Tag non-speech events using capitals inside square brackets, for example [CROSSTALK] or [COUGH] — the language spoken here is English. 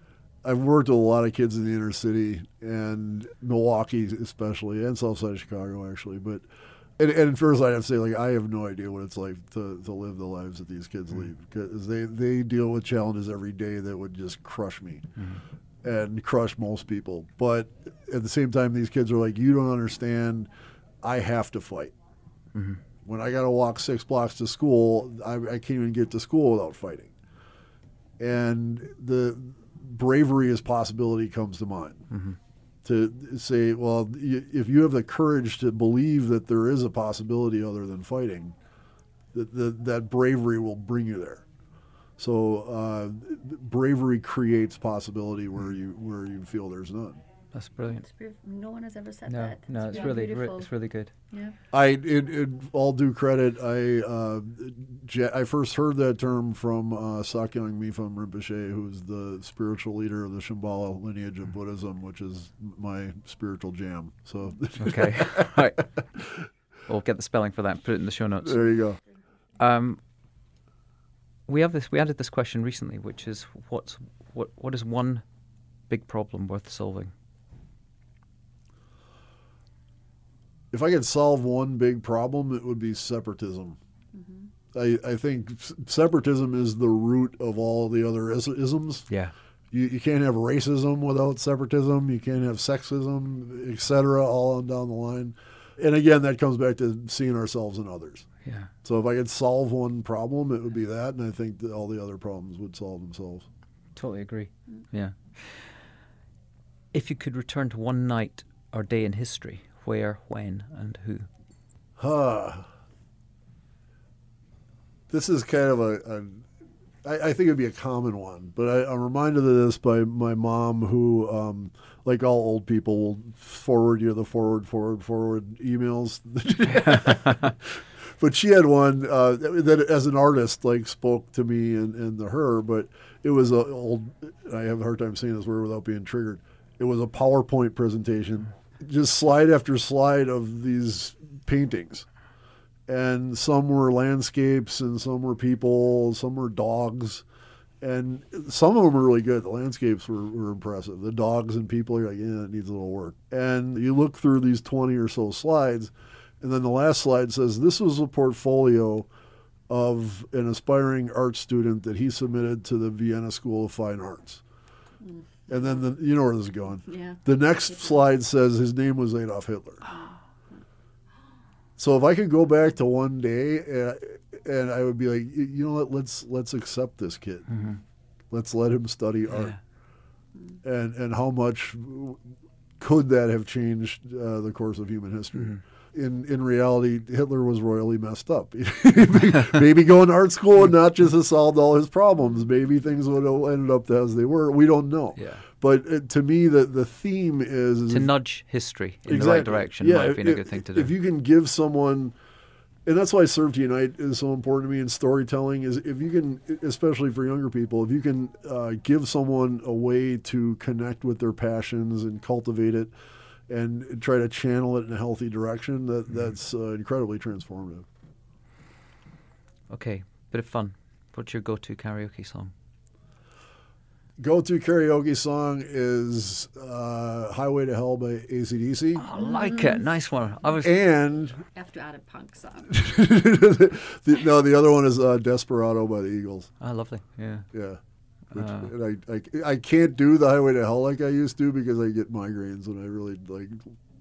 I've worked with a lot of kids in the inner city and Milwaukee, especially, and South Side of Chicago, actually. But and, and first, I have to say, like, I have no idea what it's like to, to live the lives that these kids mm-hmm. lead because they, they deal with challenges every day that would just crush me mm-hmm. and crush most people. But at the same time, these kids are like, you don't understand. I have to fight. Mm-hmm. When I got to walk six blocks to school, I, I can't even get to school without fighting. And the bravery as possibility comes to mind. Mm-hmm to say, well, if you have the courage to believe that there is a possibility other than fighting, that, that, that bravery will bring you there. So uh, bravery creates possibility where you where you feel there's none. That's brilliant. No one has ever said no, that. No, it's, it's really, re- it's really good. Yeah. I, it, it, all due credit, I, uh, I first heard that term from uh, Sakyong Mipham Rinpoche, who's the spiritual leader of the Shambhala lineage of Buddhism, which is my spiritual jam. So. okay. [LAUGHS] right. We'll get the spelling for that. Put it in the show notes. There you go. Um, we have this. We added this question recently, which is what's what? What is one big problem worth solving? If I could solve one big problem, it would be separatism. Mm-hmm. I, I think separatism is the root of all the other is- isms. Yeah. You, you can't have racism without separatism. You can't have sexism, etc. All on down the line. And again, that comes back to seeing ourselves and others. Yeah. So if I could solve one problem, it would be that, and I think that all the other problems would solve themselves. Totally agree. Yeah. If you could return to one night or day in history, where, when, and who? Huh. This is kind of a, a I, I think it'd be a common one, but I, am reminded of this by my mom, who, um, like all old people, will forward you the forward, forward, forward emails. [LAUGHS] but she had one uh, that, as an artist, like spoke to me and, and to her. But it was a old. I have a hard time saying this word without being triggered. It was a PowerPoint presentation just slide after slide of these paintings. And some were landscapes, and some were people, some were dogs. And some of them were really good. The landscapes were, were impressive. The dogs and people are like, yeah, it needs a little work. And you look through these 20 or so slides, and then the last slide says this was a portfolio of an aspiring art student that he submitted to the Vienna School of Fine Arts. And then the, you know where this is going. Yeah. The next slide says his name was Adolf Hitler. So if I could go back to one day, and, uh, and I would be like, you know what, let's let's accept this kid. Mm-hmm. Let's let him study art. And and how much could that have changed uh, the course of human history? Mm-hmm in in reality, Hitler was royally messed up. [LAUGHS] Maybe going to art school and not just have solved all his problems. Maybe things would have ended up as they were. We don't know. Yeah. But uh, to me, the the theme is, is to nudge history in exactly. the right direction. Yeah, might have been if, a good thing to do. If you can give someone and that's why serve to unite is so important to me in storytelling is if you can especially for younger people if you can uh, give someone a way to connect with their passions and cultivate it and try to channel it in a healthy direction, that mm-hmm. that's uh, incredibly transformative. Okay, bit of fun. What's your go-to karaoke song? Go-to karaoke song is uh, "Highway to Hell" by ACDC. Oh, I like it. Nice one. I was and after add a punk song. [LAUGHS] the, no, the other one is uh, "Desperado" by the Eagles. Oh, lovely. Yeah. Yeah. Which, uh, and I, I, I can't do the highway to hell like I used to because I get migraines when I really like